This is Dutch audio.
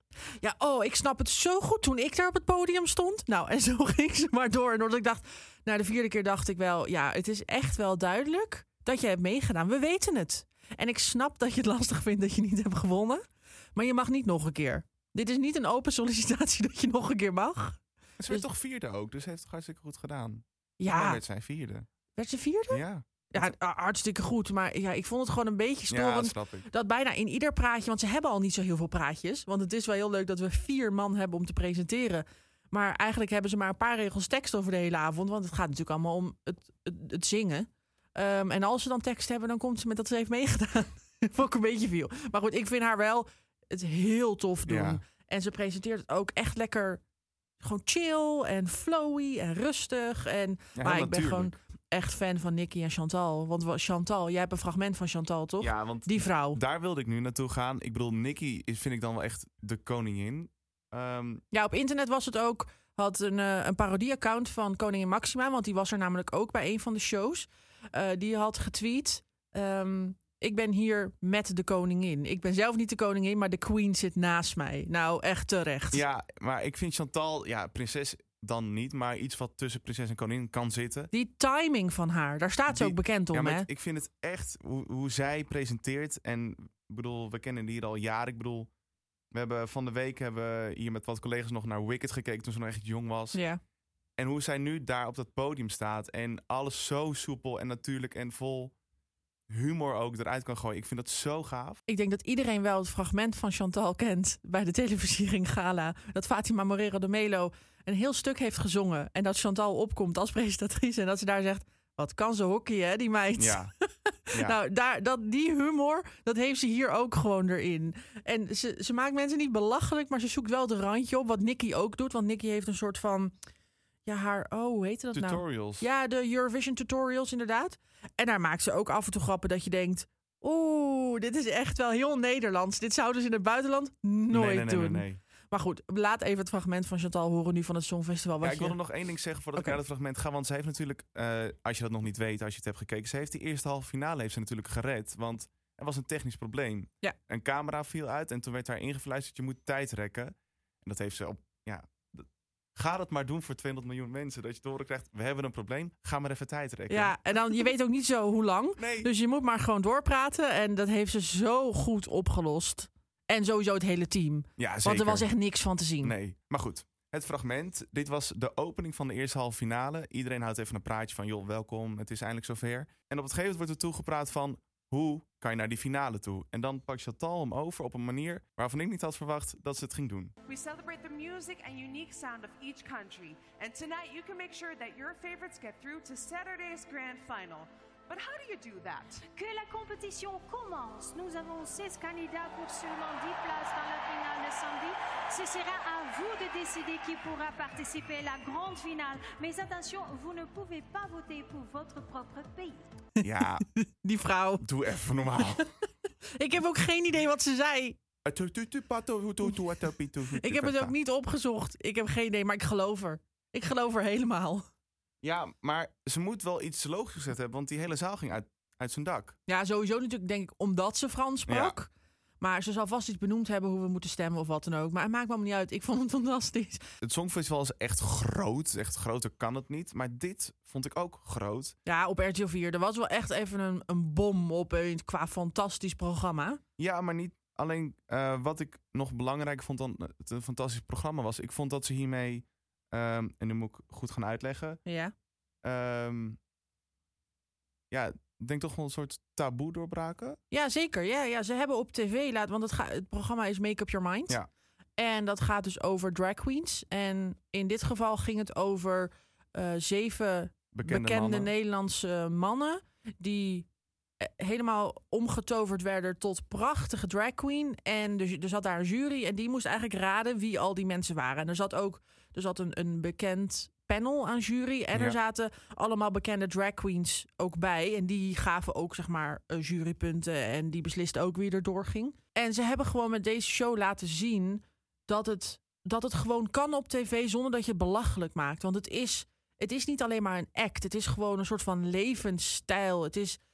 Ja, oh, ik snap het zo goed toen ik daar op het podium stond. Nou, en zo ging ze maar door. En doordat ik dacht, na de vierde keer dacht ik wel, ja, het is echt wel duidelijk dat je hebt meegedaan. We weten het. En ik snap dat je het lastig vindt dat je niet hebt gewonnen. Maar je mag niet nog een keer. Dit is niet een open sollicitatie dat je nog een keer mag. En Ze werd toch vierde ook, dus ze heeft het hartstikke goed gedaan. Dan Ja, werd zij vierde. werd ze vierde? Ja, Ja, a- hartstikke goed. Maar ja, ik vond het gewoon een beetje ja dat storend. snap ik. dat bijna in ieder praatje, want ze hebben al niet zo heel veel praatjes. Want het is wel heel leuk dat we vier man hebben om te presenteren. Maar eigenlijk hebben ze maar een paar regels tekst over de hele avond. Want het gaat natuurlijk allemaal om het, het, het zingen. Ehm, en als ze dan tekst hebben, dan komt ze met dat ze heeft meegedaan. Vond ik een beetje veel. Maar goed, ik vind haar wel het heel tof doen. Ja. En ze presenteert het ook echt lekker gewoon chill en flowy en rustig. En Ja, maar heel ik ben gewoon natuurlijk. echt fan van Nicky en Chantal. Want wa- Chantal, jij hebt een fragment van Chantal, toch? Ja, want Die vrouw. daar wilde ik nu naartoe gaan. Ik bedoel, Nicky is, vind ik dan wel echt de koningin. Ehm, Ja, op internet was het ook. Had een, eh, een parodie-account van Koningin Maxima. Want die was er namelijk ook bij een van de shows. Eh, die had getweet. ehm, ik ben hier met de koningin. Ik ben zelf niet de koningin, maar de queen zit naast mij. Nou, echt terecht. Ja, maar ik vind Chantal, ja, prinses dan niet, maar iets wat tussen prinses en koningin kan zitten. Die timing van haar, daar staat ze Die- ook bekend om, ja, maar hè? ik, ik vind het echt hoe, hoe zij presenteert. En ik bedoel, we kennen die hier al jaren. Ik bedoel, we hebben van de week hebben we hier met wat collega's nog naar Wicked gekeken toen ze nog echt jong was. Ja. En hoe zij nu daar op dat podium staat en alles zo soepel en natuurlijk en vol humor ook eruit kan gooien. Ik vind dat zo gaaf. Ik denk dat iedereen wel het fragment van Chantal kent bij de televisiering Gala. Dat Fatima Morero de Melo een heel stuk heeft gezongen. En dat Chantal opkomt als presentatrice. En dat ze daar zegt, wat kan ze hockeyen, hè, die meid. Ja. ja. Nou, daar, dat, die humor, dat heeft ze hier ook gewoon erin. En ze, ze maakt mensen niet belachelijk, maar ze zoekt wel het randje op. Wat Nicky ook doet, want Nicky heeft een soort van... Ja, haar... Oh, hoe heette dat nou? Tutorials. Ja, de Eurovision tutorials inderdaad. En daar maakt ze ook af en toe grappen dat je denkt... Oeh, dit is echt wel heel Nederlands. Dit zouden ze in het buitenland nooit nee, nee, nee, doen. nee, nee. Maar goed, laat even het fragment van Chantal horen nu van het Songfestival. Wat Ja, ik je... wilde nog één ding zeggen voordat Oké. ik naar dat fragment ga. Want ze heeft natuurlijk, eh, als je dat nog niet weet, als je het hebt gekeken, ze heeft die eerste halve finale heeft ze natuurlijk gered. Want er was een technisch probleem. Ja. Een camera viel uit en toen werd haar ingefluisterd, je moet tijd rekken. En dat heeft ze op, ja, d- ga dat maar doen voor 200 miljoen mensen. Dat je te horen krijgt, we hebben een probleem, ga maar even tijd rekken. Ja, en dan, je weet ook niet zo hoe lang. Nee, Dus je moet maar gewoon doorpraten. En dat heeft ze zo goed opgelost. En sowieso het hele team. ja, zeker. Want er was echt niks van te zien. Nee, maar goed. Het fragment, dit was de opening van de eerste halve finale. Iedereen houdt even een praatje van, joh, welkom, het is eindelijk zover. En op het gegeven moment wordt er toegepraat van, hoe kan je naar die finale toe? En dan pakt Chantal hem over op een manier waarvan ik niet had verwacht dat ze het ging doen. We celebrate the music and unique sound of each country. And tonight you can make sure that your favorites get through to Saturday's grand final. But how do you do that? Que la compétition commence. Nous avons 16 candidats pour seulement 10 places dans la finale de samedi. Ce sera à vous de décider qui pourra participer à la grande finale. Mais attention, vous ne pouvez pas voter pour votre propre pays. Ja, Die vrouw. doe even normaal. Ik heb ook geen idee wat ze zei. Ik heb het ook niet opgezocht. Ik heb geen idee, maar ik geloof er. Ik geloof er helemaal. Ja, maar ze moet wel iets logisch gezet hebben, want die hele zaal ging uit, uit zijn dak. Ja, sowieso natuurlijk denk ik omdat ze Frans sprak. Maar ze zal vast iets benoemd hebben hoe we moeten stemmen of wat dan ook. Maar het maakt me allemaal niet uit. Ik vond het fantastisch. Het Songfestival is echt groot. Echt groter kan het niet. Maar dit vond ik ook groot. Ja, op RTL 4. Er was wel echt even een, een bom op eh, qua fantastisch programma. Ja, maar niet alleen eh, wat ik nog belangrijk vond dan eh, het een fantastisch programma was. Ik vond dat ze hiermee, ehm, en nu moet ik goed gaan uitleggen. Ja. ehm, ja, ik denk toch wel een soort taboe doorbraken. Ja, zeker. Ja, ja, ze hebben op tv laat, want het, ga, het programma is Make Up Your Mind. Ja. En dat gaat dus over drag queens. En in dit geval ging het over eh, zeven Bekende, bekende, mannen. Nederlandse mannen die eh, helemaal omgetoverd werden tot prachtige drag queen. En dus, er, er zat daar een jury en die moest eigenlijk raden wie al die mensen waren. En er zat ook er zat een, een bekend panel aan jury en Ja. er zaten allemaal bekende drag queens ook bij. En die gaven ook zeg maar eh, jurypunten en die beslisten ook wie er doorging. En ze hebben gewoon met deze show laten zien dat het, dat het gewoon kan op tv zonder dat je het belachelijk maakt. Want het is, het is niet alleen maar een act. Het is gewoon een soort van levensstijl. Het is,